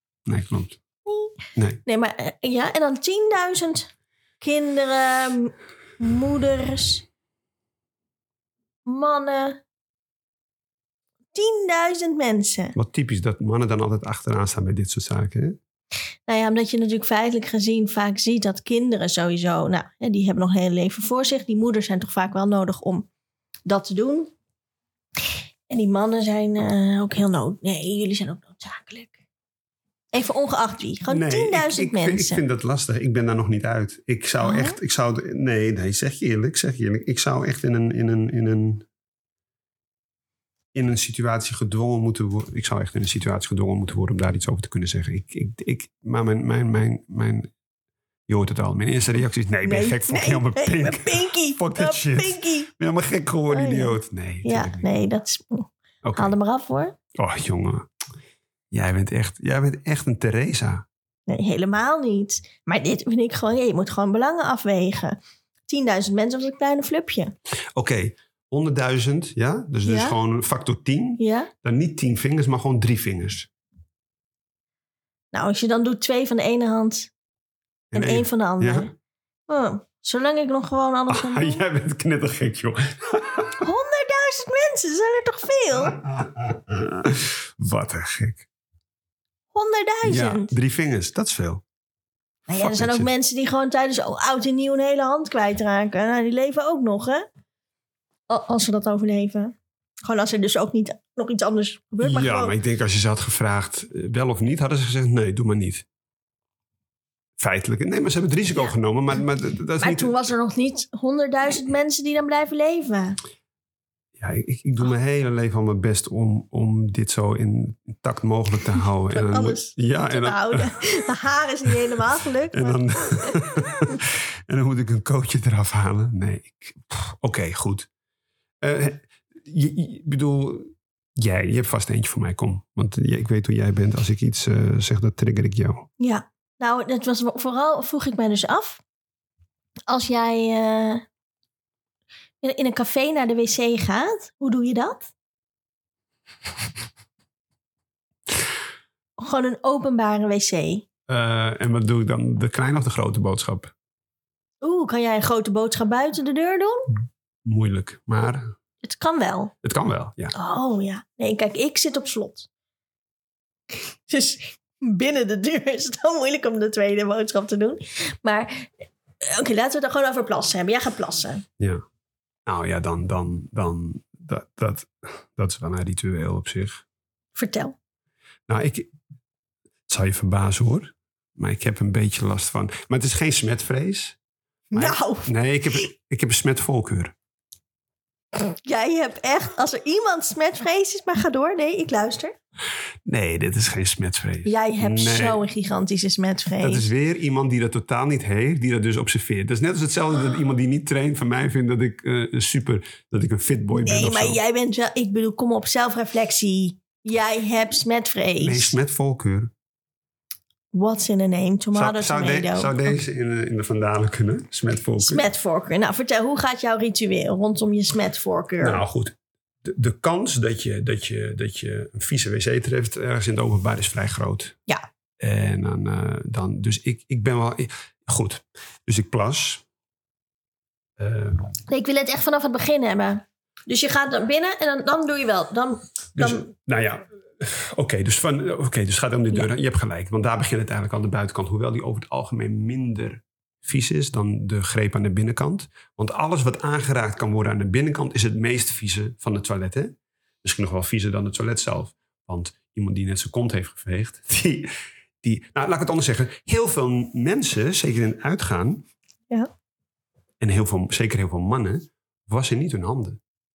Nee, klopt. Nee, maar eh, ja, en dan 10.000 kinderen, m- moeders, mannen. 10.000 mensen. Wat typisch dat mannen dan altijd achteraan staan bij dit soort zaken, hè? Nou ja, omdat je natuurlijk feitelijk gezien vaak ziet dat kinderen sowieso, nou, hè, die hebben nog een hele leven voor zich. Die moeders zijn toch vaak wel nodig om dat te doen. En die mannen zijn eh, ook heel nood. Nee, jullie zijn ook noodzakelijk. Even ongeacht wie. Gewoon Nee, 10.000 ik- ik, mensen. Vind, ik vind dat lastig. Ik ben daar nog niet uit. Ik zou Oh. echt, ik zou, nee, nee, zeg je eerlijk, zeg je eerlijk. Ik zou echt in een, in een, in een, in een situatie gedwongen moeten worden. Ik zou echt in een situatie gedwongen moeten worden om daar iets over te kunnen zeggen. Ik, ik, ik, maar mijn, mijn, mijn, mijn, je hoort het al. Mijn eerste reactie is, nee, ik ben gek. Fuck nee, helemaal nee, pink. mijn pinky. Fuck that Mijn shit. pinky. Ik ben helemaal gek geworden, Oh, ja. idioot. Nee, Ja, natuurlijk niet. nee, dat is... mm, Oké. Haal hem maar af hoor. Oh, jongen. Jij bent echt, jij bent echt een Theresa. Nee, helemaal niet. Maar dit vind ik gewoon... ja, je moet gewoon belangen afwegen. 10.000 mensen op dat kleine flupje. Oké, 100.000, ja? Dus, dus Ja. gewoon factor 10. Ja? Dan niet tien vingers, maar gewoon drie vingers. Nou, als je dan doet twee van de ene hand en, één van de andere. Ja. Oh, zolang ik nog gewoon alles kan doen. 100.000 Ah, Jij bent knettergek, joh. mensen, zijn er toch veel? Wat een gek. 100.000. Ja, drie vingers, dat is veel. nou ja, er Fuck zijn it, ook shit. mensen die gewoon tijdens oh, oud en nieuw een hele hand kwijtraken. Nou, die leven ook nog, hè? Al- Als ze dat overleven. Gewoon als er dus ook niet nog iets anders gebeurt. Maar Ja, gewoon- maar ik denk als je ze had gevraagd eh, wel of niet, hadden ze gezegd nee, doe maar niet. Feitelijk. Nee, maar ze hebben het risico genomen. Maar, maar, dat- dat is Maar niet... toen was er nog niet 100.000 mensen die dan blijven leven. Ja, ik, ik doe mijn hele leven al mijn best om, om dit zo intact mogelijk te houden. Van dan- alles ja, Te Ah, en dan, houden. Mijn haar is niet helemaal gelukt. En maar- dan, en dan moet ik een coachje eraf halen. Nee, ik- pff, oké, goed. Eh, je- je- Ik bedoel, jij, je hebt vast eentje voor mij, kom. Want je- ik weet hoe jij bent. Als ik iets eh, zeg, dan trigger ik jou. Ja, nou, dat was vooral, vroeg ik mij dus af. Als jij eh, in- in een café naar de wc gaat, hoe doe je dat? Gewoon een openbare wc. Eh, en wat doe ik dan? De kleine of de grote boodschap? Oeh, kan jij een grote boodschap buiten de deur doen? Moeilijk, maar Het kan wel. het kan wel, ja. Oh ja. Nee, kijk, ik zit op slot. Dus binnen de deur is het al moeilijk om de tweede boodschap te doen. Maar eh, oké, laten we het dan gewoon over plassen hebben. Jij gaat plassen. Nou ja, dan, dan, dan, dat, dat, dat is wel een ritueel op zich. Vertel. Nou, ik. Het zal je verbazen hoor. Maar ik heb een beetje last van. Maar het is geen smetvrees. Maar- Nou, Nee, ik heb, ik heb een smetvoorkeur. jij hebt echt, als er iemand smetvrees is, maar ga door. Nee, ik luister. Nee, dit is geen smetvrees. Jij hebt Nee. zo'n gigantische smetvrees. Dat is weer iemand die dat totaal niet heeft, die dat dus observeert. Dat is net als hetzelfde Ah. dat iemand die niet traint van mij vindt dat ik eh, een super, dat ik een fitboy ben. nee, of maar zo. jij bent wel, ik bedoel, kom op, zelfreflectie. Jij hebt smetvrees. Nee, smetvoorkeur. What's in a name? Tomato, Zou, zou, de- tomato. zou deze in, de- in de vandalen kunnen? Smetvoorkeur. Smetvoorkeur. Nou, vertel, hoe gaat jouw ritueel rondom je smetvoorkeur? Nou goed, de, de kans dat je, dat, je, dat je een vieze wc treft ergens in het openbaar is vrij groot. Ja. En dan, eh, dan dus ik, ik ben wel, ik- goed. Dus ik plas. Eh, Nee, ik wil het echt vanaf het begin hebben. Dus je gaat dan binnen en dan, dan doe je wel. Dan, dus, dan, nou ja, oké, dus van, oké, dus gaat om de deur. Je hebt gelijk, want daar begint het eigenlijk aan de buitenkant. Hoewel die over het algemeen minder vies is dan de greep aan de binnenkant. Want alles wat aangeraakt kan worden aan de binnenkant is het meest vieze van het toilet. Hè? Misschien nog wel viezer dan het toilet zelf. Want iemand die net zijn kont heeft geveegd, die, die, nou laat ik het anders zeggen. Heel veel mensen, zeker in het uitgaan, Ja. en heel veel, zeker heel veel mannen, wassen niet hun handen.